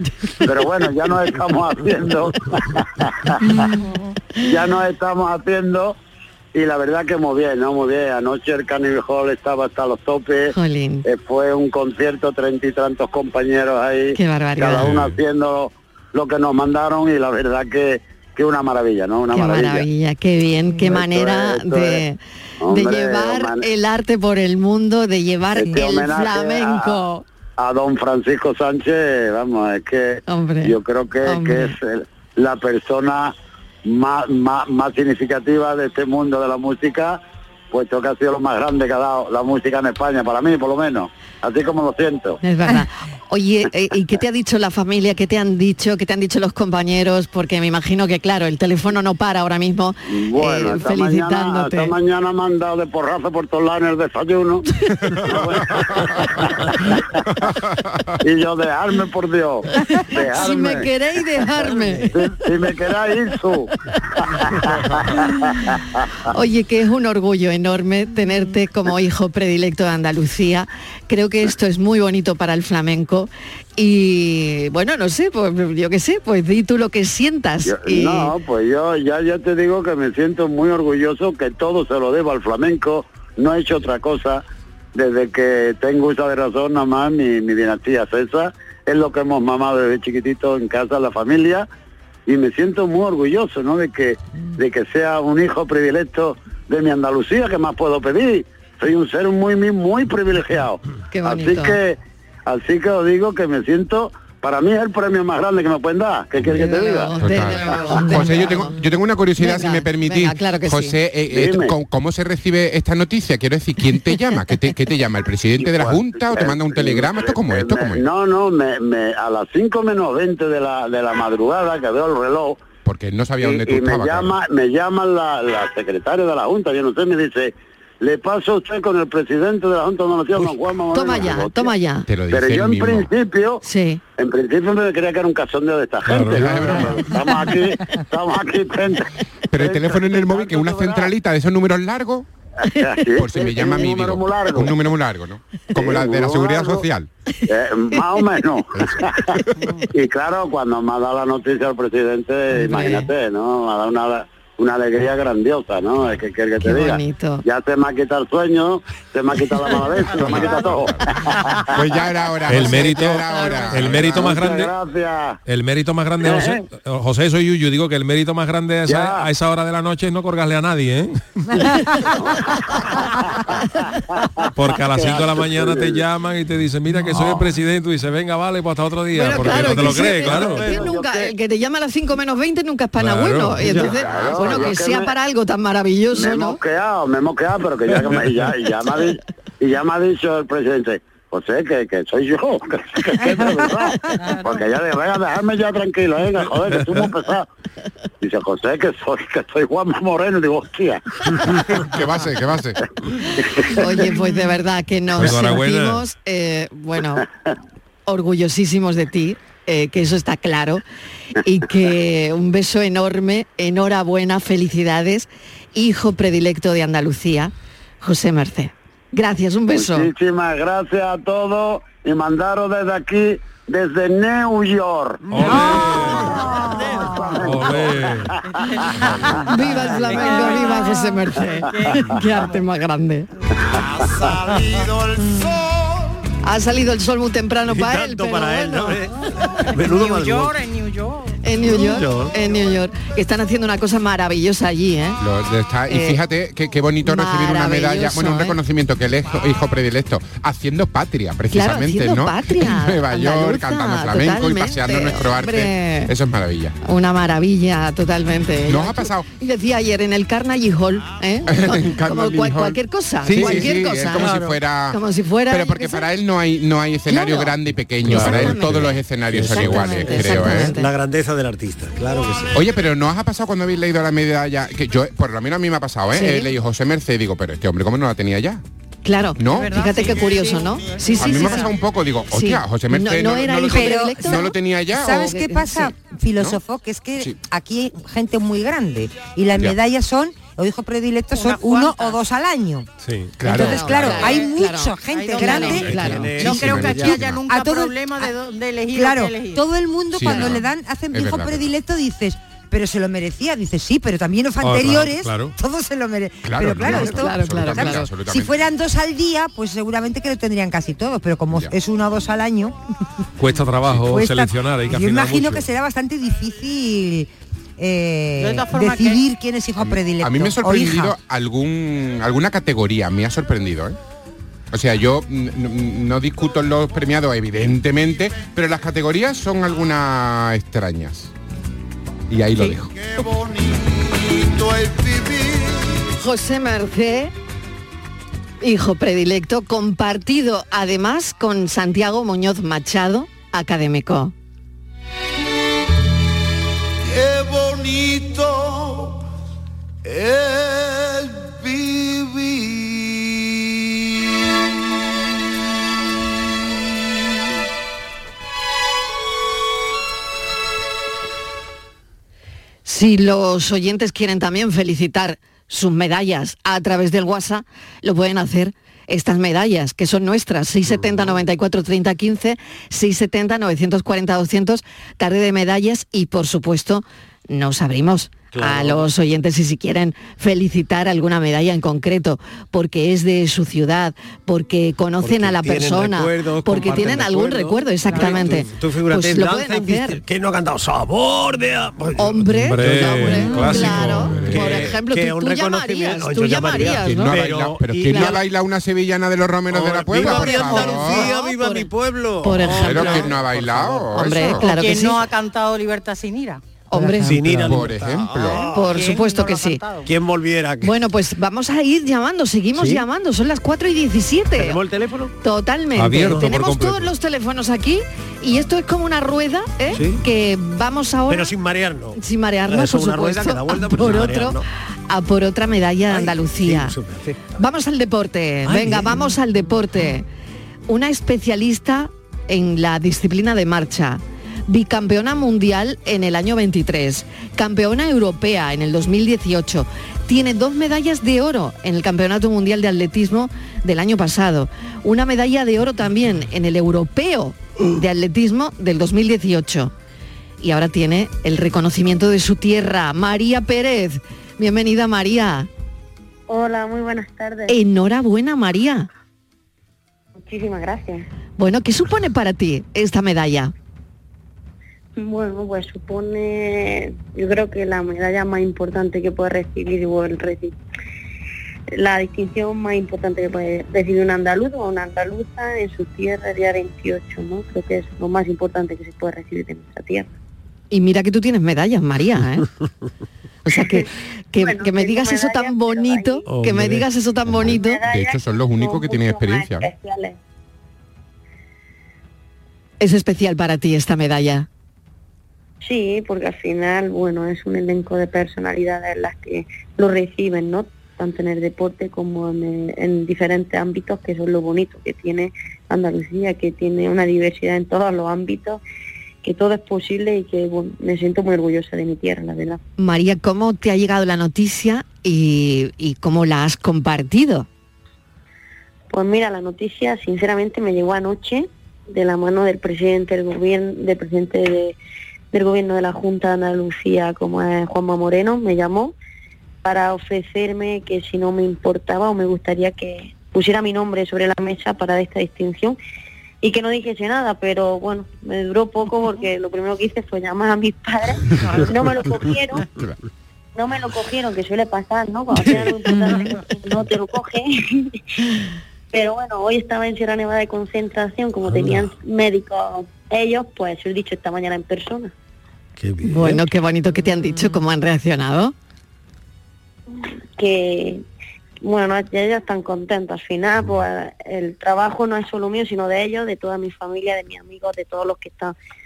pero bueno, ya nos estamos haciendo, ya nos estamos haciendo y la verdad que muy bien, ¿no? Muy bien. Anoche el Carnival Hall estaba hasta los topes. Jolín. Eh, fue un concierto, treinta y tantos compañeros ahí. Qué barbaridad. Cada uno haciendo lo que nos mandaron y la verdad que, que una maravilla, ¿no? Una qué maravilla. maravilla, qué bien, qué Esto manera es, de, es. Hombre, de llevar el arte por el mundo, de llevar Este el flamenco. A, a don Francisco Sánchez, vamos, es que Hombre, yo creo que, que es el- la persona más, más, más significativa de este mundo de la música, puesto que ha sido lo más grande que ha dado la música en España, para mí por lo menos, así como lo siento. Es verdad. Oye, eh, ¿y qué te ha dicho la familia? ¿Qué te han dicho? ¿Qué te han dicho los compañeros? Porque me imagino que, claro, el teléfono no para ahora mismo Bueno, eh, esta, mañana, felicitándote. esta mañana me han dado de porrazo por todos lados en el desayuno. y yo, dejarme por Dios. Dejarme. Si me queréis dejarme. Si, si me queráis, su. Oye, que es un orgullo enorme tenerte como hijo predilecto de Andalucía. Creo que esto es muy bonito para el flamenco. Y bueno, no sé, pues yo qué sé, pues di tú lo que sientas. Yo- y- No, pues yo ya, ya te digo que me siento muy orgulloso, que todo se lo debo al flamenco. No he hecho otra cosa desde que tengo uso de razón, nada más mi, mi dinastía César. Es lo que hemos mamado desde chiquitito en casa, la familia. Y me siento muy orgulloso, ¿no? De que, de que sea un hijo predilecto de mi Andalucía, que más puedo pedir? Soy un ser muy, muy, muy privilegiado. Qué Así que, así que os digo que me siento, para mí es el premio más grande que me pueden dar. ¿Qué quieres que te diga? José, yo tengo, yo tengo una curiosidad, Venga, si me permitís. venga, claro que sí. José, eh, esto, Dime. ¿cómo, cómo se recibe esta noticia? Quiero decir, ¿quién te llama? ¿Qué te, qué te llama? ¿El presidente de la Pues, Junta o te eh, manda un telegrama? ¿Esto cómo es? ¿Esto cómo es? No, no, me, me- a las 5 menos 20 de la, de la madrugada que veo el reloj Porque no sabía dónde y, tú y me estabas. claro. llama, me llama la, la secretaria de la Junta, yo no sé, me dice, le paso a usted con el presidente de la Junta de Andalucía, don Juan Moreno". Toma ya, "Hostia". toma ya. Te lo dice Pero yo en mismo. principio, Sí. en principio me creía que era un cachondeo de esta gente. ¿no? Estamos aquí, estamos aquí frente- Pero el teléfono en el móvil, que una centralita de esos números largos, Sí, por si me llama a mí, número digo, muy largo. un número muy largo, ¿no? Como Sí, la de la seguridad largo. social. Eh, más o menos. y claro, cuando me ha dado la noticia el presidente, imagínate, ¿no? Me ha dado una, una alegría grandiosa, ¿no? Es que, que, que te Qué diga. bonito. Ya se me ha quitado el sueño, se me ha quitado la mala vez, se me ha quitado todo. Pues ya era hora. El José, mérito- ya era hora. el mérito más grande Gracias. el mérito más grande José, José soy Yuyu digo que el mérito más grande a esa, a esa hora de la noche es no colgarle a nadie ¿eh? porque a las 5 de la mañana te llaman y te dicen mira que soy el presidente y dice venga vale pues hasta otro día Bueno, porque claro, no te lo crees claro que nunca- el que te llama a las 5 menos 20 nunca es pana Claro, bueno. Y ya. entonces, Claro, bueno, que que sea me- para algo tan Me maravilloso, hemos ¿no? quedado, me hemos quedado, pero que ya, me- ya, ya me ha y ya me ha dicho el presidente, José, que, que soy yo, que, que, que es de verdad. Porque ya de venga, dejarme ya tranquilo, venga, joder, que estoy muy pesado. Dice, José, que soy, que soy Juan Moreno, digo, hostia. que va a ser, que va a ser. Oye, pues de verdad que nos Enhorabuena. sentimos, eh, bueno, orgullosísimos de ti, eh, que eso está claro, y que un beso enorme, enhorabuena, felicidades, hijo predilecto de Andalucía. José Merced. Gracias, un beso. Muchísimas gracias a todos y mandaros desde aquí, desde New York. Viva el flamenco, viva José Merced. Qué arte más grande. Ha salido el sol. Ha salido el sol muy temprano para él, pero para él, bueno. ¿no? Eh, Menudo New. York, en New York. En New York, York. en New York. Que están haciendo una cosa maravillosa allí, ¿eh? Lo de esta- y Eh, fíjate qué, qué bonito recibir una medalla, bueno, un ¿eh? reconocimiento que el hijo, hijo predilecto, haciendo patria, precisamente, haciendo ¿no? patria, En Nueva York, cantando flamenco y paseando nuestro arte. hombre. Eso es maravilla. Una maravilla, totalmente. ¿Nos ha pasado? Y decía ayer en el Carnegie Hall, ¿eh? En Como Carnegie cual- Hall. cualquier cosa, Sí, cualquier sí, cosa. como si fuera Como si fuera, Pero porque para él no hay no hay escenario Claro. grande y pequeño, para él Exactamente. todos los escenarios son iguales, creo, ¿eh? La grandeza del artista, claro que sí. Oye, pero ¿no os ha pasado cuando habéis leído la medalla? Que yo, por lo menos a mí me ha pasado, ¿eh? Sí. He leído José Merced digo, pero este hombre, ¿cómo no la tenía ya? Claro, ¿No? fíjate qué curioso, ¿no? Sí, sí, a mí sí, me ha sí. pasado un poco, digo, hostia, Sí. José Merced No- no, no era lo, tenía- predilecto, no lo tenía ya. ¿Sabes o- qué pasa? Filósofo, que es que Sí. aquí hay gente muy grande y las Ya. medallas son, los hijos predilectos son uno o dos al año. Sí. Claro, Entonces, claro, claro, hay claro. mucha Hay gente dos grande. claro. No creo que aquí haya nunca A todo- problema de dónde elegir Claro, qué elegir. todo el mundo Sí, cuando claro. le dan, hacen Es hijo verdad, predilecto dices, pero se lo merecía. Dices, sí, pero también los Oh, claro, anteriores, claro. todos se lo merecen. Claro, pero claro, claro, esto, claro, si fueran dos al día, pues seguramente que lo tendrían casi todos, pero como Ya. es uno o dos al año, Cuesta trabajo cuesta- seleccionar, hay que yo imagino mucho. que será bastante difícil eh, De todas formas decidir quién es hijo predilecto. A mí me ha sorprendido algún alguna categoría, me ha sorprendido, ¿eh? O sea, yo no discuto los premiados, evidentemente, pero las categorías son algunas extrañas. Y ahí lo dejo. Qué bonito es vivir. José Merced, hijo predilecto, compartido además con Santiago Muñoz Machado, académico. Qué Si los oyentes quieren también felicitar sus medallas a través del WhatsApp, lo pueden hacer estas medallas, que son nuestras, 670 94 30 15, 670 940 200, tarde de medallas y por supuesto nos abrimos a los oyentes si si quieren felicitar alguna medalla en concreto, porque es de su ciudad, porque conocen Porque a la persona, porque tienen algún recuerdo, exactamente. Tú, tú figúrate, Pues lo pueden hacer. ¿Quién no ha cantado sabor de a- Pues, Hombre, Hombre, hombre, clásico. claro. Que- Por ejemplo, que tú, llamarías, tú llamaría. llamarías, ¿Quién ¿no? Pero- bailado? ¿Pero y quién no la- ha bailado una sevillana de los romeros de la Puebla? ¡Viva? Andalucía! ¡Viva Por- mi pueblo! por ejemplo. Pero ¿quién no ha bailado? Hombre, claro que ¿Quién sí. no ha cantado Libertad sin ira? Hombre, Sin ir Por ejemplo. por ¿Quién supuesto que sí. ¿Quién volviera? Bueno, pues vamos a ir llamando, seguimos ¿Sí? llamando, son las 4 y 17. ¿Tenemos el teléfono? Totalmente. Abierto por Tenemos todos los teléfonos aquí y esto es como una rueda, ¿eh? Sí. Que vamos ahora Pero sin marearnos. sin marearnos, por una rueda supuesto, que da vuelta, a pero por otro, a por otra medalla de Andalucía. sí. Vamos al deporte. Ay, Venga, bien. vamos al deporte. Una especialista en la disciplina de marcha. Bicampeona mundial en el año 23, campeona europea en el 2018, tiene dos medallas de oro en el Campeonato Mundial de Atletismo del año pasado, una medalla de oro también en el Europeo de Atletismo del 2018 y ahora tiene el reconocimiento de su tierra, María Pérez. Bienvenida María. Hola, muy buenas tardes. Enhorabuena María. Muchísimas gracias. Bueno, ¿qué supone para ti esta medalla? Bueno, pues supone, yo creo que la medalla más importante que puede recibir o el reci- la distinción más importante que puede recibir un andaluz o una andaluza en su tierra el día 28, ¿no? Creo que es lo más importante que se puede recibir de nuestra tierra. Y mira que tú tienes medallas, María, ¿eh? O sea, que, que, Bueno, que me digas eso tan bonito, ahí- que me digas eso tan bonito. De hecho, son los únicos que tienen experiencia. Es especial para ti esta medalla. Sí, porque al final, bueno, es un elenco de personalidades las que lo reciben, ¿no? Tanto en el deporte como en, el- en diferentes ámbitos, que son lo bonito que tiene Andalucía, que tiene una diversidad en todos los ámbitos, que todo es posible y que bueno, me siento muy orgullosa de mi tierra, la verdad. María, ¿cómo te ha llegado la noticia y, y cómo la has compartido? Pues mira, la noticia sinceramente me llegó anoche de la mano del presidente del gobierno, del presidente de- del gobierno de la Junta de Andalucía, como es Juanma Moreno, me llamó para ofrecerme que si no me importaba o me gustaría que pusiera mi nombre sobre la mesa para esta distinción. Y que no dijese nada, pero bueno, me duró poco porque lo primero que hice fue llamar a mis padres, no me lo cogieron, no me lo cogieron, que suele pasar, ¿no? Cuando tienes algo importante, no te lo cogen. Pero bueno, hoy estaba en Sierra Nevada de concentración, como tenían médicos ellos, pues se lo he dicho esta mañana en persona. Bueno, qué bonito que te han dicho, cómo han reaccionado. que bueno, ya ellos están contentos. Al final, pues el trabajo no es solo mío, sino de ellos, de toda mi familia, de mis amigos, de todos los que están